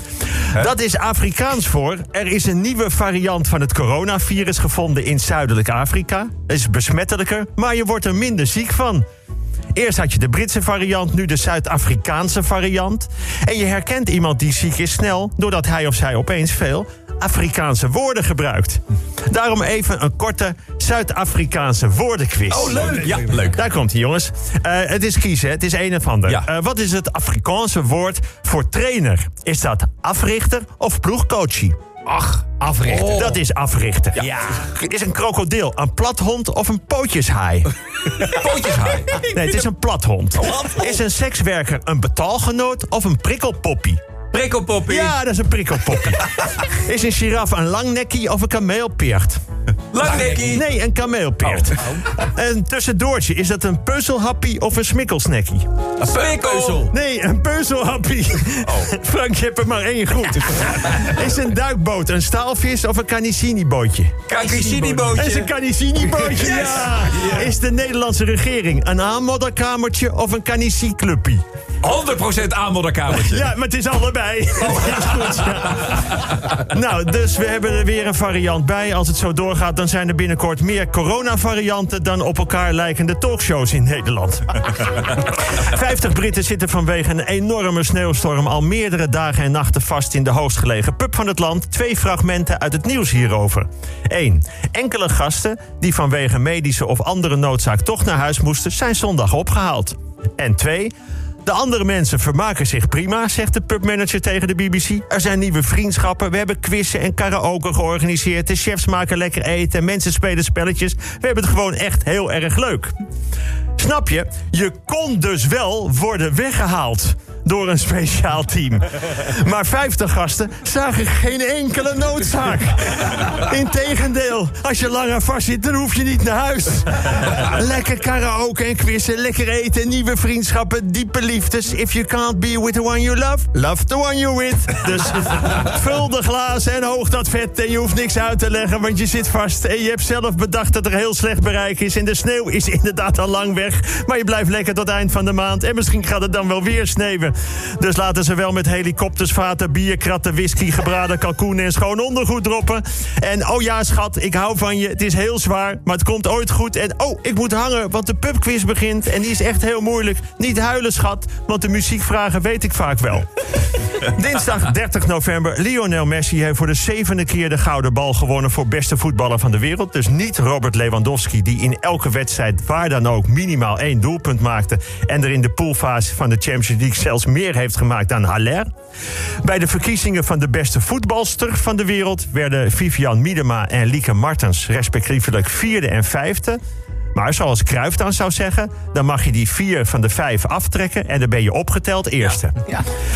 Dat is Afrikaans voor. Er is een nieuwe variant van het coronavirus gevonden in Zuidelijk Afrika. Het is besmettelijker, maar je wordt er minder ziek van. Eerst had je de Britse variant, nu de Zuid-Afrikaanse variant. En je herkent iemand die ziek is snel, doordat hij of zij opeens veel Afrikaanse woorden gebruikt. Daarom even een korte Zuid-Afrikaanse woordenquiz. Oh, leuk. Ja, leuk. Daar komt hij, jongens. Eh, het is kiezen, het is een of ander. Ja. Eh, wat is het Afrikaanse woord voor trainer? Is dat africhter of ploegcoachie? Ach, africhten. Oh. Dat is africhter. Ja. Het is een krokodil, een plathond of een pootjeshaai? Pootjeshaai. Nee, het is een plathond. Is een sekswerker een betaalgenoot of een prikkelpoppie? Prikkelpoppie. Ja, dat is een prikkelpoppie. is een giraf een langnekkie of een kameelpeert? Langnekkie. Nee, een kameelpeert. Oh. Een tussendoortje, is dat een puzzelhappie of een smikkelsnekkie? Een prikkel. Nee, een puzzelhappie. Oh. Frank, je hebt er maar één goed. is een duikboot een staalvis of een canicini-bootje? Kakissini-bootje. is een canicini-bootje, Yes. ja. Is de Nederlandse regering een aanmodderkamertje of een canici-clubpie? 100% aanmodderkamertje. Ja, maar het is allebei. Het is goed, ja. Nou, dus we hebben er weer een variant bij. Als het zo doorgaat, dan zijn er binnenkort meer coronavarianten... dan op elkaar lijkende talkshows in Nederland. 50 Britten zitten vanwege een enorme sneeuwstorm... al meerdere dagen en nachten vast in de hoogstgelegen pub van het land. Twee fragmenten uit het nieuws hierover. 1. Enkele gasten die vanwege medische of andere noodzaak... toch naar huis moesten, zijn zondag opgehaald. En 2. De andere mensen vermaken zich prima, zegt de pubmanager tegen de BBC. Er zijn nieuwe vriendschappen, we hebben quizzen en karaoke georganiseerd. De chefs maken lekker eten, mensen spelen spelletjes. We hebben het gewoon echt heel erg leuk. Snap je? Je kon dus wel worden weggehaald door een speciaal team. Maar 50 gasten zagen geen enkele noodzaak. Integendeel, als je langer vast zit, dan hoef je niet naar huis. Lekker karaoke en quizzen, lekker eten, nieuwe vriendschappen, diepe liefdes. If you can't be with the one you love, love the one you're with. Dus vul de glazen en hoog dat vet en je hoeft niks uit te leggen, want je zit vast. En je hebt zelf bedacht dat er heel slecht bereik is. En de sneeuw is inderdaad al lang weg. Maar je blijft lekker tot eind van de maand. En misschien gaat het dan wel weer sneeuwen. Dus laten ze wel met helikopters, vaten, bier, kratten, whisky, gebraden kalkoen en schoon ondergoed droppen. En oh ja, schat, ik hou van je. Het is heel zwaar, maar het komt ooit goed. En oh, ik moet hangen, want de pubquiz begint. En die is echt heel moeilijk. Niet huilen, schat, want de muziekvragen weet ik vaak wel. Dinsdag 30 november. Lionel Messi heeft voor de zevende keer de gouden bal gewonnen voor beste voetballer van de wereld. Dus niet Robert Lewandowski, die in elke wedstrijd waar dan ook minimaal één doelpunt maakte. En er in de poolfase van de Champions League zelfs meer heeft gemaakt dan Haller. Bij de verkiezingen van de beste voetbalster van de wereld werden Vivian Miedema en Lieke Martens respectievelijk vierde en vijfde. Maar zoals Cruijff dan zou zeggen, dan mag je die vier van de vijf aftrekken en dan ben je opgeteld eerste. Ja.